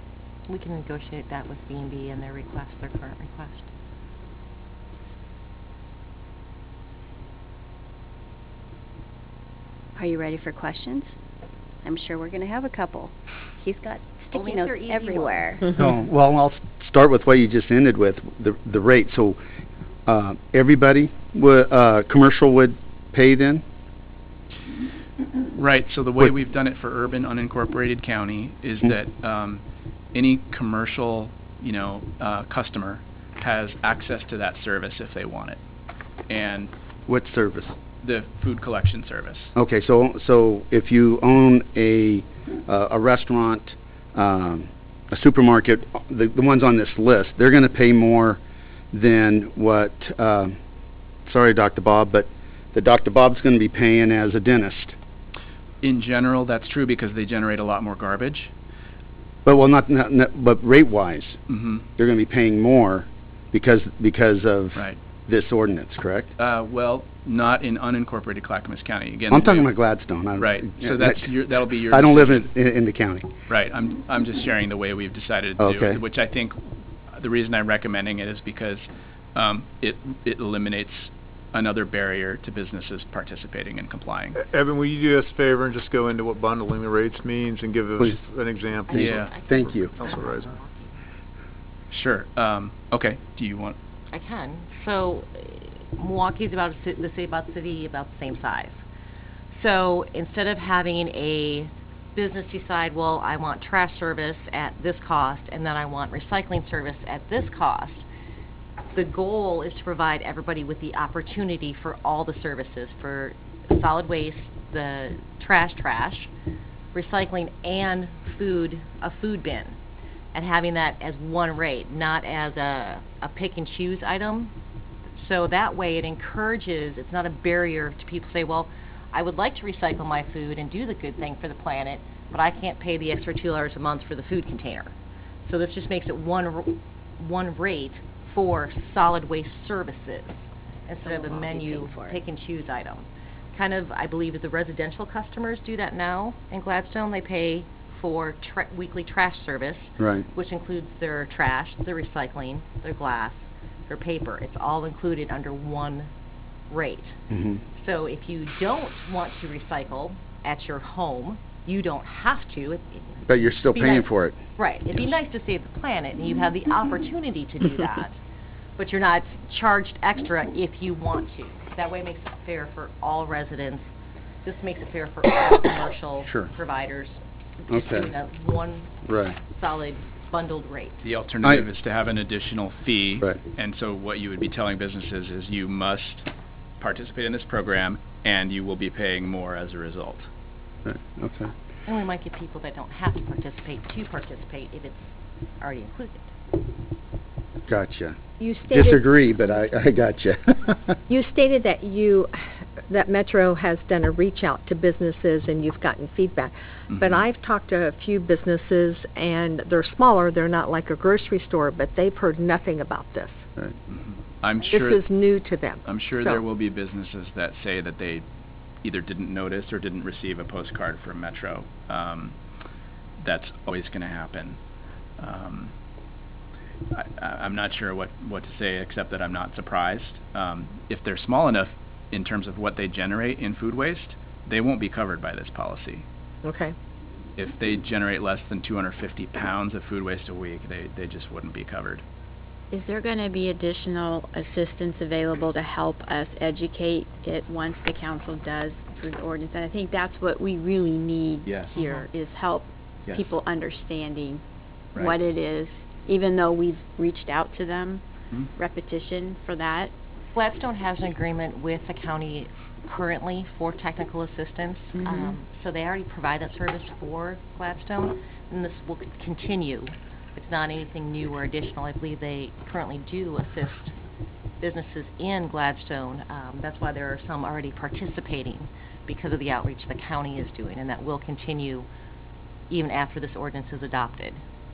We can negotiate that with B and B and their request, their current request. Are you ready for questions? I'm sure we're going to have a couple. He's got sticky these notes are easy ones. everywhere. No, well, I'll s- start with what you just ended with, the, the rate. So, uh, everybody, wa- uh, commercial would pay then? Right, so the way But- we've done it for urban unincorporated county is Hmm. that um, any commercial, you know, uh, customer has access to that service if they want it, and What service? the food collection service. Okay, so, so if you own a, uh, a restaurant, um, a supermarket, the, the ones on this list, they're gonna pay more than what, um, sorry, Dr. Bob, but the Dr. Bob's gonna be paying as a dentist. In general, that's true because they generate a lot more garbage. But, well, not, not, not- but rate-wise, hmm they're gonna be paying more because, because of Right. this ordinance, correct? Uh, well, not in unincorporated Clackamas County. Again, I'm talking about Gladstone. I- Right. So yeah, that's that- your, that'll be your. I don't live decision. in, in in the county. Right, I'm, I'm just sharing the way we've decided to do Okay. it, which I think, the reason I'm recommending it is because um, it, it eliminates another barrier to businesses participating and complying. E- Evan, will you do us a favor and just go into what bundling the rates means and give us Please. an example? Thank- Yeah. Thank you. Council Riser. Sure, um, okay, do you want, I can. So uh, Milwaukee's about, a ci- the city about city about the same size. So instead of having a business decide, well, I want trash service at this cost, and then I want recycling service at this cost, the goal is to provide everybody with the opportunity for all the services, for solid waste, the trash trash, recycling, and food, a food bin. And having that as one rate, not as a, a pick and choose item. So that way it encourages, it's not a barrier to people say, well, I would like to recycle my food and do the good thing for the planet, but I can't pay the extra two dollars a month for the food container. So this just makes it one, r- one rate for solid waste services instead of Someone a will be menu paying for it. pick and choose item. Kind of, I believe, the residential customers do that now in Gladstone. They pay for tra- weekly trash service, Right. which includes their trash, their recycling, their glass, their paper. It's all included under one rate. Mhm. So if you don't want to recycle at your home, you don't have to. It- it- But you're still be paying nice- for it. Right. It'd be nice to save the planet, and you have the opportunity to do that, but you're not charged extra if you want to. That way it makes it fair for all residents. This makes it fair for all commercial Sure. providers. Just Okay. doing a one Right. solid bundled rate. the alternative is to have an additional fee. Right. And so what you would be telling businesses is you must participate in this program, and you will be paying more as a result. Right. Okay. And we might get people that don't have to participate to participate if it's already included. Gotcha. You stated- Disagree, but I, I gotcha. You stated that you, that Metro has done a reach out to businesses and you've gotten feedback. But Mhm. I've talked to a few businesses and they're smaller, they're not like a grocery store, but they've heard nothing about this. Right. I'm This sure. is new to them. I'm sure So- there will be businesses that say that they either didn't notice or didn't receive a postcard from Metro. Um, that's always going to happen. Um, I, I, I'm not sure what, what to say except that I'm not surprised. Um, if they're small enough in terms of what they generate in food waste, they won't be covered by this policy. Okay, If they generate less than 250 pounds of food waste a week, they, they just wouldn't be covered. Is there going to be additional assistance available to help us educate it once the council does approve the ordinance? And I think that's what we really need Yes. here, Uh-huh. is help Yes. people understanding Right. what it is, even though we've reached out to them, Mhm. repetition for that. Gladstone has an agreement with the county currently for technical assistance. Mhm. Um, So they already provide that service for Gladstone, and this will c- continue. It's not anything new or additional. I believe they currently do assist businesses in Gladstone. Um, That's why there are some already participating because of the outreach the county is doing, and that will continue even after this ordinance is adopted,